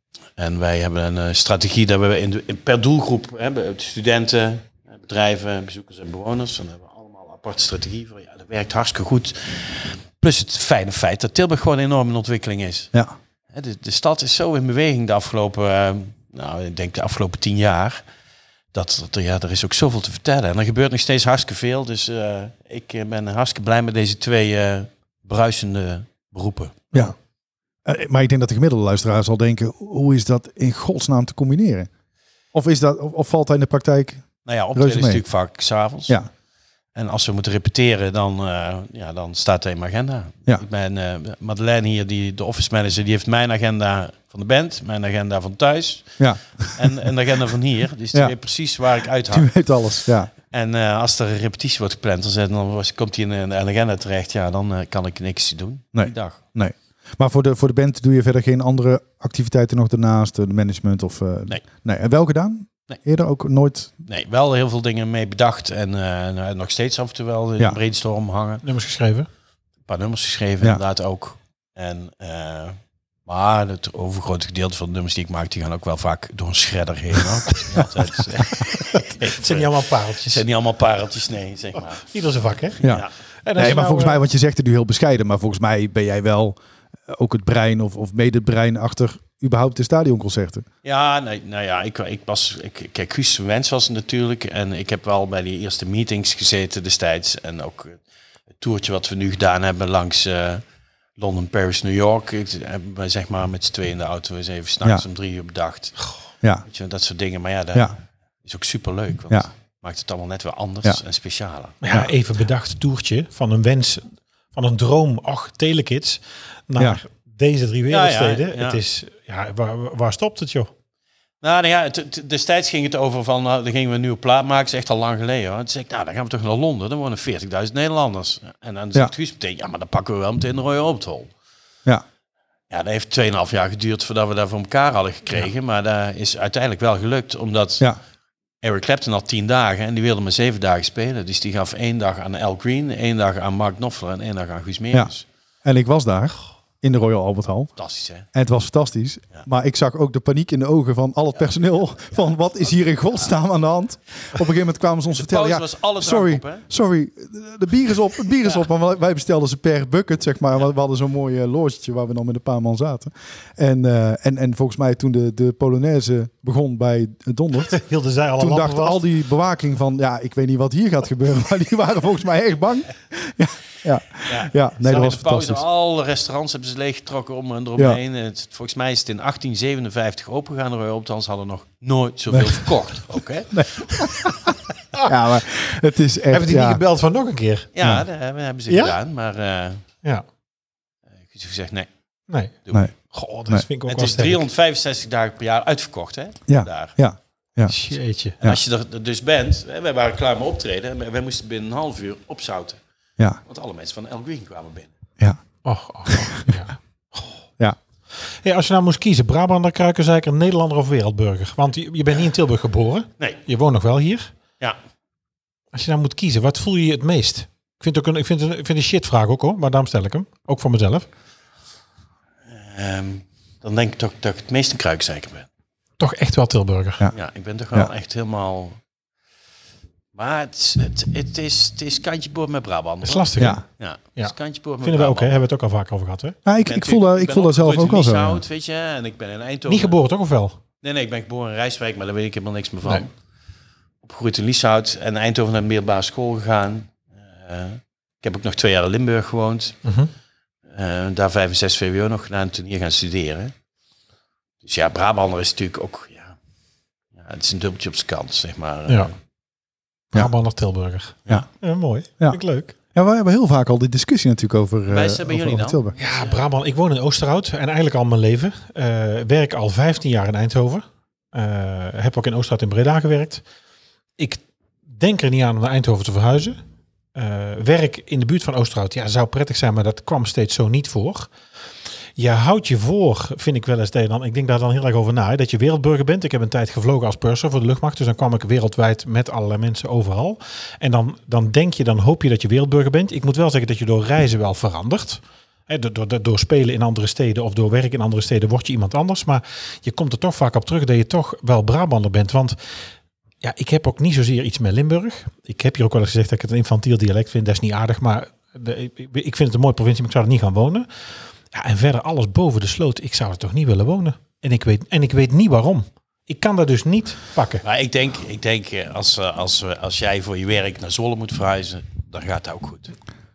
En wij hebben een eh, strategie dat we in de- in- per doelgroep hebben. Studenten, eh, bedrijven, bezoekers en bewoners. En daar hebben we allemaal een aparte strategie voor. Ja, dat dat werkt hartstikke goed. Plus het fijne feit dat Tilburg gewoon enorm in ontwikkeling is. Ja. Hè, De, de stad is zo in beweging de afgelopen, eh, nou, ik denk de afgelopen tien jaar. Dat, dat er- ja, er is ook zoveel te vertellen. En er gebeurt nog steeds hartstikke veel. Dus eh, ik eh, ben hartstikke blij met deze twee eh, bruisende beroepen. ja. Eh, maar ik denk dat de gemiddelde luisteraar zal denken, hoe is dat in godsnaam te combineren? Of, is dat, of, of valt hij in de praktijk? Nou ja, optreden is mee. natuurlijk vaak s'avonds. Ja. En als we moeten repeteren, dan, eh, ja, dan staat hij in mijn agenda. Ja. Ik ben, eh, Madeleine hier, die, de office manager, die heeft mijn agenda van de band, mijn agenda van thuis Ja, en en de agenda van hier. Dus die Ja. weet precies waar ik die uithaal. weet alles. Ja. En eh, als er een repetitie wordt gepland, dan, zet- dan was- komt hij in een agenda terecht. Ja, dan eh, kan ik niks doen Nee. die dag. Nee. Maar voor de, voor de band doe je verder geen andere activiteiten nog daarnaast, eh, de management of... eh, Nee. En wel gedaan? Nee. Eerder ook nooit? Nee, wel heel veel dingen mee bedacht en eh, nou, nog steeds af en toe wel in Ja. de brainstorm hangen. Nummers geschreven. Een paar nummers geschreven Ja. inderdaad ook. En, eh, maar het overgrote gedeelte van de nummers die ik maak, die gaan ook wel vaak door een shredder heen. hoor. Het is niet altijd, Het zijn niet allemaal pareltjes. het zijn niet allemaal pareltjes, nee, zeg maar. Ieder zijn vak, hè? Ja. Ja. En als Nee, je maar nou, volgens eh, mij, want je zegt het nu heel bescheiden, maar volgens mij ben jij wel eh, ook het brein of, of mede het brein achter überhaupt de stadionconcerten. Ja, nee, nou ja, ik, ik was, ik, kijk, Guus zijn wens was het natuurlijk. En ik heb wel bij die eerste meetings gezeten destijds. En ook eh, het toertje wat we nu gedaan hebben langs eh, Londen, Paris, New York. Ik, eh, hebben wij zeg maar met z'n tweeën in de auto eens even s'nachts Ja. om drie uur bedacht. Ja, Weet je, dat soort dingen. Maar ja, dat ja, is ook superleuk. Want ja, maakt het allemaal net weer anders Ja. en specialer. ja, even bedacht toertje van een wens, van een droom, ach, telekids, naar Ja. deze drie Ja, ja, wereldsteden. ja. Het is, ja, waar, waar stopt het, joh? Nou, nou ja, het- het- destijds ging het over van, nou, dan gingen we een nieuwe plaat maken. Dat is echt al lang geleden. Hoor. Toen zei ik, nou, dan gaan we toch naar Londen. Dan wonen 40.000 Nederlanders. En dan zegt Guus meteen, ja, maar dan pakken we wel meteen de Royal Albert ja. Ja, dat heeft 2,5 jaar geduurd voordat we dat voor elkaar hadden gekregen. Maar dat is uiteindelijk wel gelukt, omdat ja. Eric Clapton had 10 dagen en die wilde maar 7 dagen spelen. Dus die gaf één dag aan Al Green, één dag aan Mark Knopfler en één dag aan Guus Meeuwis. En ik was daar in de Royal Albert Hall. Fantastisch, hè? En het was fantastisch. Maar ik zag ook de paniek in de ogen van al het personeel. Van wat is hier in godsnaam aan de hand? Op een gegeven moment kwamen ze ons vertellen. pauze Ja, was alle drank sorry, op, hè? sorry, de de bier is op, het bier is op. Maar wij bestelden ze per bucket, zeg maar. We hadden zo'n mooi eh, logetje waar we dan met een paar man zaten. En, eh, en, en volgens mij toen de, de Polonaise begon bij Donderd. Hielden zij al Toen een dacht al die bewaking van, ja, ik weet niet wat hier gaat gebeuren. Maar die waren volgens mij echt bang. Ja, ja, ja. nee, dat Staan in was de pauze, fantastisch. Alle restaurants hebben ze leeggetrokken om en eromheen. Het, volgens mij is het in 1857 opengegaan. De Royal Optans hadden nog nooit zoveel verkocht. Ook, hè? Ja, maar het is echt... Hebben die ja. niet gebeld van nog een keer? Ja, dat hebben, hebben ze Ja? gedaan. Maar eh Ja. ik heb gezegd, nee. Nee. Nee. Goh, dat Nee. vind ik ook Het wel is sterk. 365 dagen per jaar uitverkocht, hè? Ja. Daar. Ja, ja. Jeetje. En als je er dus bent, hè, wij waren klaar met optreden. En wij- wij moesten binnen een half uur opzouten. Ja, Want alle mensen van El Green kwamen binnen. ja, Och, och, och, ja. ja. Hey, als je nou moest kiezen, Brabander, Kruikenzeiker, Nederlander of wereldburger? Want je, je bent niet in Tilburg geboren. Nee, Je woont nog wel hier. ja. Als je nou moet kiezen, wat voel je het meest? Ik vind het ook een, ik vind het een, ik vind het een shitvraag ook hoor, maar daarom stel ik hem. Ook voor mezelf. Ehm, dan denk ik toch dat ik het meest een kruikzeiker ben. Toch echt wel Tilburger. Ja. Ja, ik ben toch wel Ja. echt helemaal. Maar het, is- het, het, is, het is kantje boord met Brabant. Dat is hoor. lastig. hè? ja. Ja, het Ja. is kantje boord met Vinden we ook, hè? Brabant. Hebben we het ook al vaak over gehad, hè? Nou, ik, ben ik voel, natuurlijk- dat- ik ben voel dat zelf ook opgegroeid wel zo. in ja. Lieshout, weet je, en ik ben in Eindhoven. Niet geboren, toch of wel? Nee, nee, ik ben geboren in Rijswijk, maar daar weet ik helemaal niks meer van. Nee. Opgegroeid in Lieshout en in Eindhoven naar de middelbare school gegaan. Eh, ik heb ook nog twee jaar in Limburg gewoond. Mhm. Eh, daar vijf en zes VWO nog gedaan, toen hier gaan studeren. Dus ja, Brabander is natuurlijk ook, ja, ja het is een dubbeltje op zijn kant, zeg maar. Ja. Brabander, Tilburger. Ja. Ja, mooi. Ja. Vind ik leuk. we hebben heel vaak al die discussie natuurlijk over, eh, Wijs hebben over, jullie over dan? Tilburg. Ja, Brabant. Ik woon in Oosterhout en eigenlijk al mijn leven. Eh, werk al 15 jaar in Eindhoven. Eh, heb ook in Oosterhout in Breda gewerkt. Ik denk er niet aan om naar Eindhoven te verhuizen. Eh, werk in de buurt van Oosterhout ja, zou prettig zijn, maar dat kwam steeds zo niet voor. Je houdt je voor, vind ik wel eens, Denan. Ik denk daar dan heel erg over na. hè, Dat je wereldburger bent. Ik heb een tijd gevlogen als purser voor de luchtmacht. Dus dan kwam ik wereldwijd met allerlei mensen overal. En dan, dan denk je, dan hoop je dat je wereldburger bent. Ik moet wel zeggen dat je door reizen wel verandert. Hè, door, door, door- door spelen in andere steden of door werk in andere steden word je iemand anders. Maar je komt er toch vaak op terug dat je toch wel Brabander bent. Want ja, ik heb ook niet zozeer iets met Limburg. Ik heb hier ook wel eens gezegd dat ik het een infantiel dialect vind. Dat is niet aardig, maar de, ik- ik ik vind het een mooie provincie, maar ik zou er niet gaan wonen. Ja, en verder alles boven de sloot. Ik zou er toch niet willen wonen. En ik weet, en ik weet niet waarom. Ik kan dat dus niet pakken. Maar ik denk, ik denk eh, als, eh, als, eh, als jij voor je werk naar Zwolle moet verhuizen, dan gaat dat ook goed.